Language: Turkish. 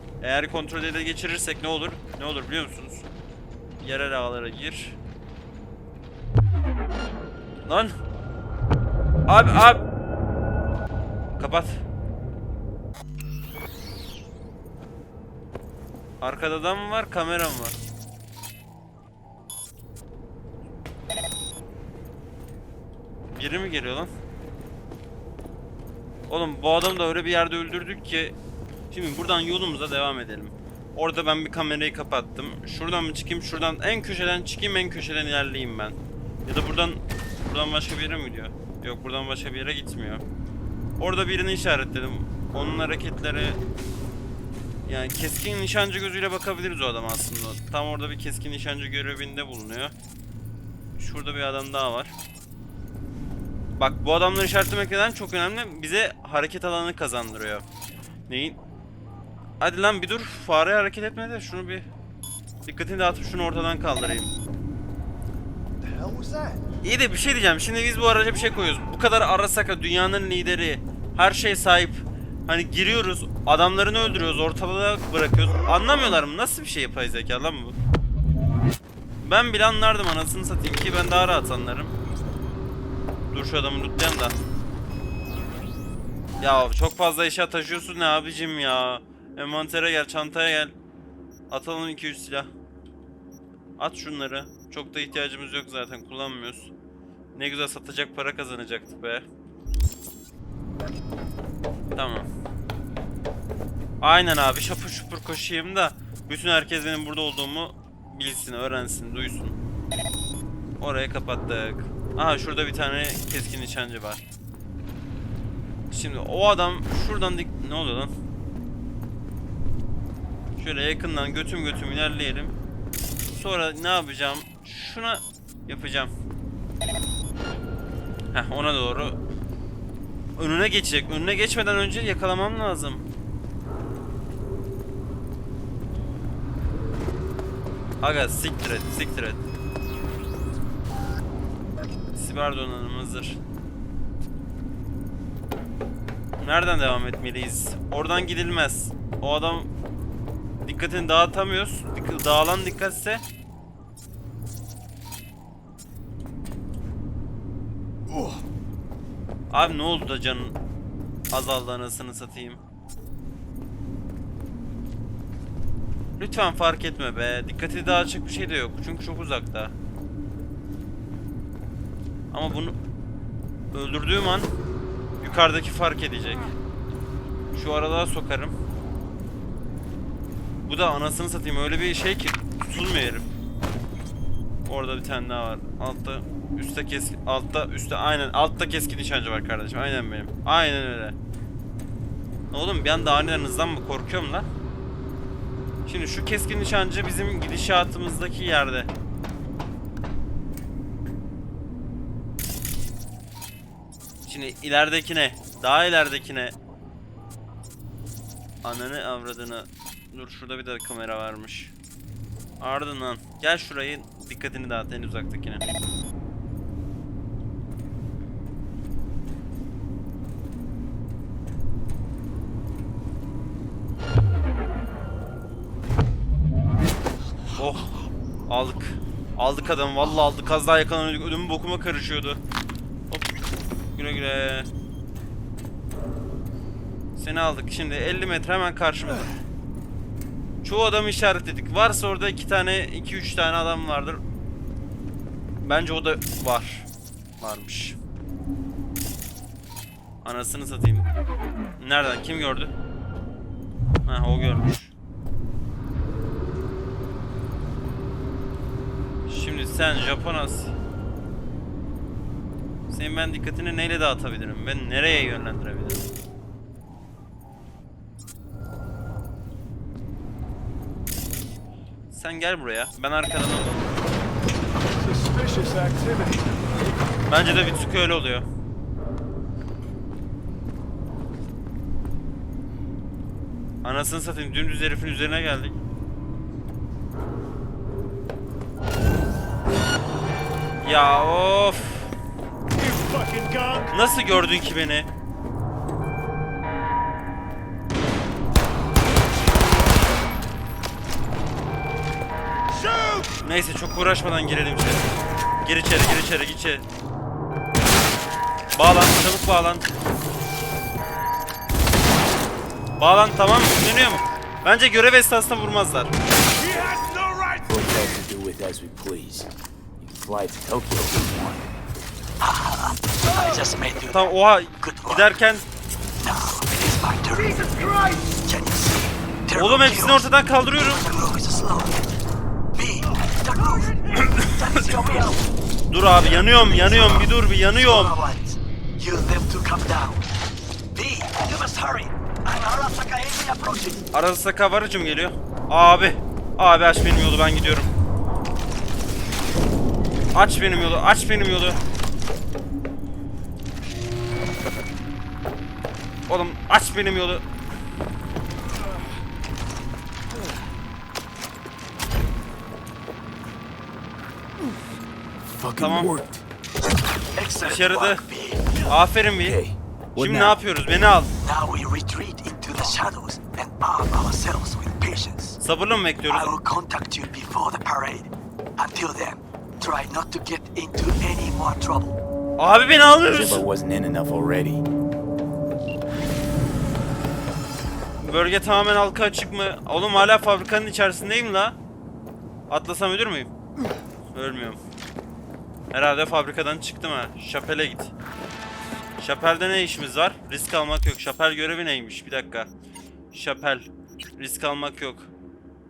Eğer kontrolü ele geçirirsek ne olur? Ne olur biliyor musunuz? Yerel ağlara gir. Lan! Abi abi! Kapat. Arkada adam var, kameram var. Biri mi geliyor lan? Oğlum bu adamı da öyle bir yerde öldürdük ki Şimdi buradan yolumuza devam edelim. Orada ben bir kamerayı kapattım. Şuradan mı çıkayım? Şuradan en köşeden çıkayım, en köşeden ilerleyeyim ben. Ya da buradan buradan başka bir yere mi gidiyor? Yok buradan başka bir yere gitmiyor. Orada birini işaretledim. Onun hareketleri yani keskin nişancı gözüyle bakabiliriz o adam aslında. Tam orada bir keskin nişancı görevinde bulunuyor. Şurada bir adam daha var. Bak bu adamları işaretlemek neden çok önemli? Bize hareket alanı kazandırıyor. Neyin? Hadi lan bir dur. Fare hareket etme de şunu bir dikkatini dağıtıp şunu ortadan kaldırayım. İyi de bir şey diyeceğim. Şimdi biz bu araca bir şey koyuyoruz. Bu kadar Arasaka dünyanın lideri. Her şey sahip. Hani giriyoruz, adamlarını öldürüyoruz, ortalığa bırakıyoruz. Anlamıyorlar mı? Nasıl bir şey yapay zeka lan bu? Ben bile anlardım anasını satayım ki ben daha rahat anlarım. Dur şu adamı tutlayalım da. Ya çok fazla eşya taşıyorsun ne abicim ya. Envantere gel, çantaya gel. Atalım 2-3 silah. At şunları. Çok da ihtiyacımız yok zaten kullanmıyoruz. Ne güzel satacak para kazanacaktık be. Tamam. Aynen abi şapur şupur koşayım da bütün herkes benim burada olduğumu bilsin, öğrensin, duysun. Orayı kapattık. Aha şurada bir tane keskin nişancı var. Şimdi o adam şuradan dik... Ne oluyor lan? Şöyle yakından götüm götüm ilerleyelim. Sonra ne yapacağım? Şuna yapacağım. Heh ona doğru. Önüne geçecek. Önüne geçmeden önce yakalamam lazım. Aga siktir et, siktir et. Siber donanım hazır. Nereden devam etmeliyiz? Oradan gidilmez. O adam dikkatini dağıtamıyoruz. Dağılan dikkatse Abi ne oldu da canın azaldı anasını satayım. Lütfen fark etme be. Dikkati dağıtacak bir şey de yok. Çünkü çok uzakta. Ama bunu öldürdüğüm an yukarıdaki fark edecek. Şu aralığa sokarım. Bu da anasını satayım öyle bir şey ki tutulmuyor herif. Orada bir tane daha var. Altta üstte kes altta üstte aynen altta keskin nişancı var kardeşim. Aynen benim. Aynen öyle. Oğlum bir anda aniden hızdan mı korkuyorum lan? Şimdi şu keskin nişancı bizim gidişatımızdaki yerde. Şimdi ileridekine, daha ileridekine Ananı avradını. Dur şurada bir de kamera varmış. Ardından gel şurayı dikkatini dağıt en uzaktakine. Oh aldık. Aldık adamı vallahi aldık. Az daha yakalanıyorduk. Ödümü bokuma karışıyordu. Güle güle. Seni aldık. Şimdi 50 metre hemen karşımızda. Çoğu adamı işaretledik. Varsa orada iki tane, iki üç tane adam vardır. Bence o da var. Varmış. Anasını satayım. Nereden? Kim gördü? Ha o görmüş. Şimdi sen Japon as. Senin ben dikkatini neyle dağıtabilirim? Ben nereye yönlendirebilirim? Sen gel buraya. Ben arkadan alayım. Bence de bir tık öyle oluyor. Anasını satayım dümdüz herifin üzerine geldik. Ya of. Nasıl gördün ki beni? Neyse çok uğraşmadan girelim içeri. Gir içeri, gir içeri, gir içeri. Bağlan, çabuk bağlan. Bağlan tamam mı? Dönüyor mu? Bence görev esnasında vurmazlar. He I just made you. Tamam oha giderken Now it is my turn. Can you see? There oğlum hepsini kills. ortadan kaldırıyorum. The move is slow. B, the move. that is your will. Dur abi yanıyorum yanıyorum bir dur bir yanıyorum. To come down. You must hurry. An Arasaka enemy approaching. Arası kavarıcım geliyor. Abi. Abi aç benim yolu ben gidiyorum. Aç benim yolu aç benim yolu. Oğlum aç benim yolu. Tamam. yaradı. B. Aferin bir. Şimdi ne now? yapıyoruz? Beni al. Now we retreat into the shadows and arm ourselves with patience. Sabırla mı bekliyoruz? I will contact you before the parade. Until then, try not to get into any more trouble. Abi beni alıyoruz. Jibba wasn't in enough already. Bölge tamamen halka açık mı? Oğlum hala fabrikanın içerisindeyim la. Atlasam ölür müyüm? Ölmüyorum. Herhalde fabrikadan çıktım ha. Şapel'e git. Şapel'de ne işimiz var? Risk almak yok. Şapel görevi neymiş? Bir dakika. Şapel. Risk almak yok.